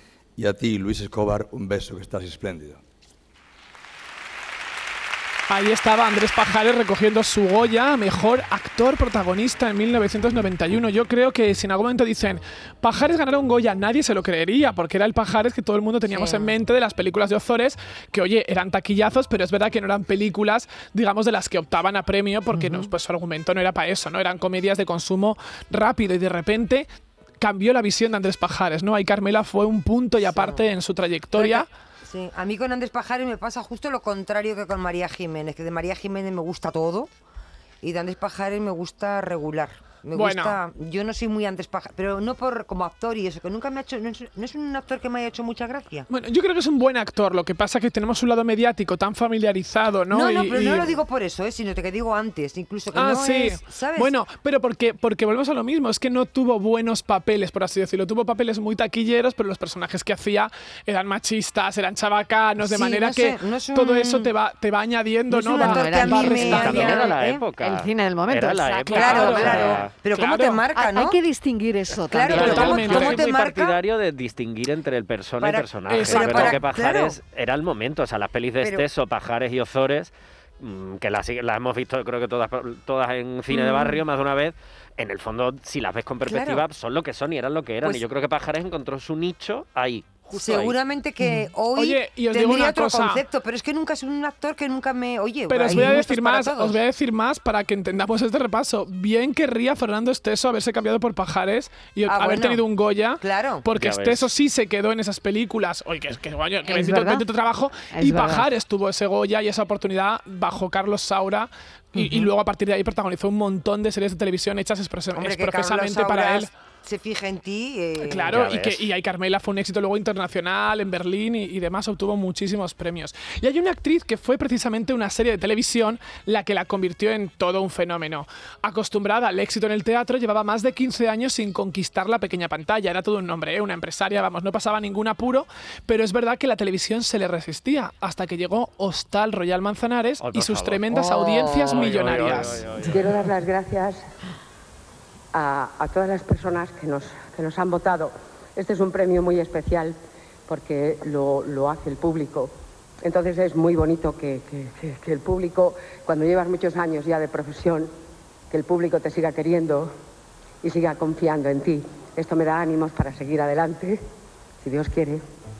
y a ti, Luis Escobar, un beso que estás espléndido. Ahí estaba Andrés Pajares recogiendo su Goya, mejor actor protagonista en 1991. Yo creo que si en algún momento dicen Pajares ganaron Goya, nadie se lo creería, porque era el Pajares que todo el mundo teníamos Sí. en mente de las películas de Ozores, que oye, eran taquillazos, pero es verdad que no eran películas, digamos, de las que optaban a premio, porque no, pues, su argumento no era para eso, ¿no? Eran comedias de consumo rápido y de repente cambió la visión de Andrés Pajares, ¿no? Ahí Carmela fue un punto y aparte en su trayectoria. Sí, a mí con Andrés Pajares me pasa justo lo contrario que con María Jiménez, que de María Jiménez me gusta todo y de Andrés Pajares me gusta regular. Me Bueno. gusta, yo no soy muy Andrés Pajares, pero no por como actor y eso, que nunca me ha hecho, no es, no es un actor que me haya hecho mucha gracia. Bueno, yo creo que es un buen actor, lo que pasa es que tenemos un lado mediático tan familiarizado, ¿no? No, no, Y- pero y- no lo digo por eso, ¿eh? sino que digo antes, incluso que Ah, no sí. es, ¿sabes? Bueno, pero porque, porque volvemos a lo mismo, es que no tuvo buenos papeles, por así decirlo. Tuvo papeles muy taquilleros, pero los personajes que hacía eran machistas, eran chabacanos, de Sí, manera no que sé, no es todo eso te va, te va añadiendo, no es ¿no? un Va- era la ¿eh? época. El cine del momento, Era la exacto. época. Claro, o sea, claro. Pero ¿cómo claro. te marca, Hay, no? hay que distinguir eso Claro, también. pero ¿cómo- Totalmente. Yo cómo soy te muy marca? partidario de distinguir entre el persona Para- y personaje. Exacto. Yo Pero creo que Pajares era el momento. O sea, las pelis de Pero- Esteso, Pajares y Ozores, mm, que las, las hemos visto creo que todas, todas en cine de Mm. barrio más de una vez, en el fondo, si las ves con perspectiva, Claro. son lo que son y eran lo que eran. Pues- y yo creo que Pajares encontró su nicho ahí. Justo ahí. Seguramente que hoy Oye, y os digo tendría una otro cosa. concepto, pero es que nunca es un actor que nunca me... Oye, Pero os voy a decir más, os voy a decir más para que entendamos este repaso. Bien querría Fernando Esteso haberse cambiado por Pajares y Ah, haber bueno. tenido un Goya. Claro. Porque Ya ves. Esteso sí se quedó en esas películas. Oye, que, que, que Es bendito, bendito trabajo. Es y verdad. Pajares tuvo ese Goya y esa oportunidad bajo Carlos Saura. Y, y luego a partir de ahí protagonizó un montón de series de televisión hechas expres- Hombre, expresamente para él. se fija en ti. eh, Claro, y que y Ay Carmela fue un éxito luego internacional en Berlín y, y demás, obtuvo muchísimos premios. Y hay una actriz que fue precisamente una serie de televisión la que la convirtió en todo un fenómeno. Acostumbrada al éxito en el teatro, llevaba más de 15 años sin conquistar la pequeña pantalla. Era todo un nombre, ¿eh? una empresaria, vamos, no pasaba ningún apuro, pero es verdad que la televisión se le resistía hasta que llegó Hostal Royal Manzanares y sus favor. tremendas Oh. audiencias millonarias. Quiero dar las gracias a, a todas las personas que nos, que nos han votado. Este es un premio muy especial porque lo, lo hace el público. Entonces es muy bonito que, que- que- que el público, cuando llevas muchos años ya de profesión, que el público te siga queriendo y siga confiando en ti. Esto me da ánimos para seguir adelante, si Dios quiere.